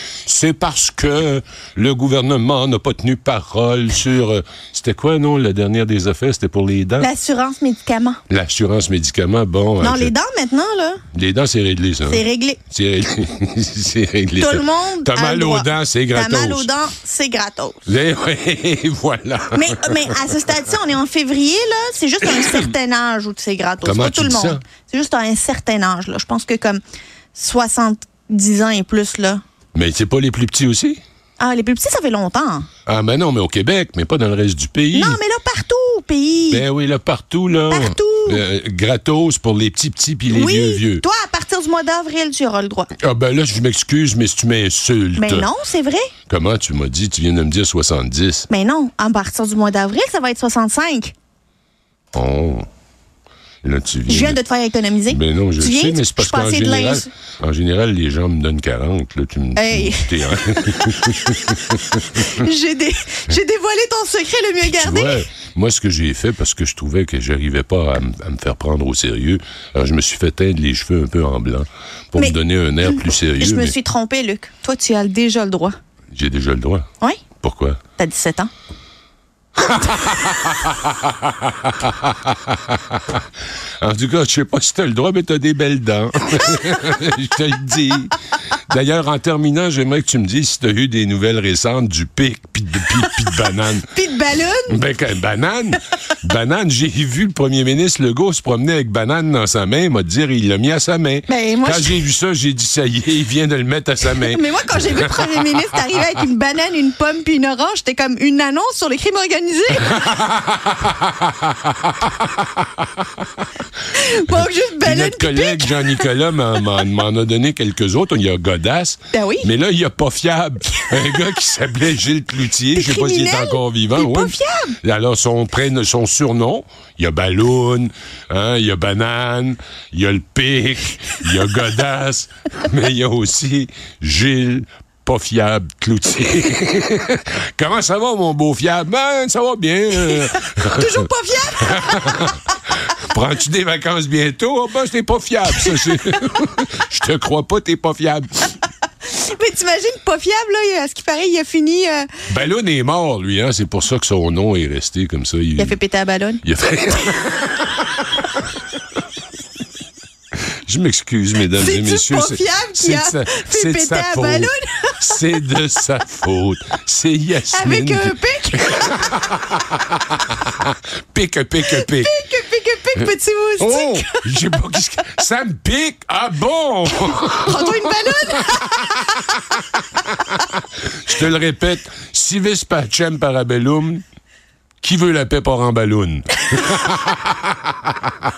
C'est parce que le gouvernement n'a pas tenu parole sur... euh, C'était quoi, non, la dernière des affaires? C'était pour les dents? L'assurance médicaments. L'assurance médicaments, bon... Non, euh, les dents maintenant, là, les dents, c'est réglé, ça. hein? c'est réglé. C'est réglé. c'est réglé. Tout le monde. T'as a mal le aux droit. dents, c'est gratos. T'as mal aux dents, c'est gratos. Eh oui, voilà. Mais, mais à ce stade-ci, on est en février, là. C'est juste un certain âge où c'est gratos. Comment pas tu tout le dis ça? monde. C'est juste un certain âge, là. Je pense que comme 70 ans et plus, là. Mais c'est pas les plus petits aussi? Ah, les plus petits, ça fait longtemps. Ah, ben non, mais au Québec, mais pas dans le reste du pays. Non, mais là, partout au pays. Ben oui, là, partout, là. Partout. Euh, gratos pour les petits-petits puis les oui, vieux-vieux. toi, à partir du mois d'avril, tu auras le droit. Ah, ben là, je m'excuse, mais si tu m'insultes. Mais non, c'est vrai. Comment tu m'as dit? Tu viens de me dire 70. Mais non, à partir du mois d'avril, ça va être 65. Oh. Là, tu viens. Je viens de te faire économiser. Ben non, je Tu le viens, sais, mais tu- c'est parce je suis qu'en passée de général, linge. en général, les gens me donnent 40. Là, tu me. Hey. tu- t'es- J'ai dé- j'ai dévoilé ton secret le mieux Tu gardé. vois, moi, ce que j'ai fait, parce que je trouvais que j'arrivais pas à, m- à me faire prendre au sérieux, alors je me suis fait teindre les cheveux un peu en blanc pour Mais- me donner un air plus Je sérieux. me mais suis trompée, Luc. Toi, tu as déjà le droit. J'ai déjà le droit. Oui? Pourquoi? T'as 17 ans. En tout cas, je sais pas si t'as le droit, mais t'as des belles dents. je te le dis. D'ailleurs, en terminant, j'aimerais que tu me dises si t'as eu des nouvelles récentes du pic, puis de, puis, puis de banane. Puis de ballon. Ben, que- banane, banane, j'ai vu le premier ministre Legault se promener avec banane dans sa main, il m'a dit, il l'a mis à sa main. Ben, moi, Quand je- j'ai vu ça, j'ai dit, ça y est, il vient de le mettre à sa main. Mais moi, quand j'ai vu le premier ministre arriver avec une banane, une pomme puis une orange, c'était comme une annonce sur le crime organisé. bon, juste Puis ballon. notre collègue Jean-Nicolas m'en- m'en m'en a donné quelques autres. Il y a Godas. Ben oui. Mais là, il n'y a pas fiable. Un gars qui s'appelait Gilles Cloutier. Je sais pas s'il est criminel. encore vivant. T'es pas oui. fiable. Alors, son prénom, son surnom, il y a Balloon, hein, il y a Banane, il y a le Pic, il y a Godas, mais il y a aussi Gilles pas fiable, Cloutier. Comment ça va, mon beau fiable? Ben, ça va bien. euh, Toujours pas fiable. Prends-tu des vacances bientôt? Ah ben, t'es pas fiable, ça. c'est- Je te crois pas, t'es pas fiable. Mais t'imagines, pas fiable, là, à ce qui paraît, il a fini. euh, Ballon Ben, est mort, lui, hein? C'est pour ça que son nom est resté comme ça. il a fait péter la ballonne. Il a fait- Je m'excuse, mesdames et C'est-tu messieurs. pas fiable qui a fait c'est de péter sa un faute. ballon? C'est de sa faute. C'est Yasmine. Avec qui- un pic, pic, Pique, pique, pique. pic, pic, petit Oh! moustique. J'ai pas. qu'est-ce que- Ça me pique! Ah bon? Prends-toi une ballonne. Je te le répète, civis pacem parabellum, qui veut la paix part en ballon?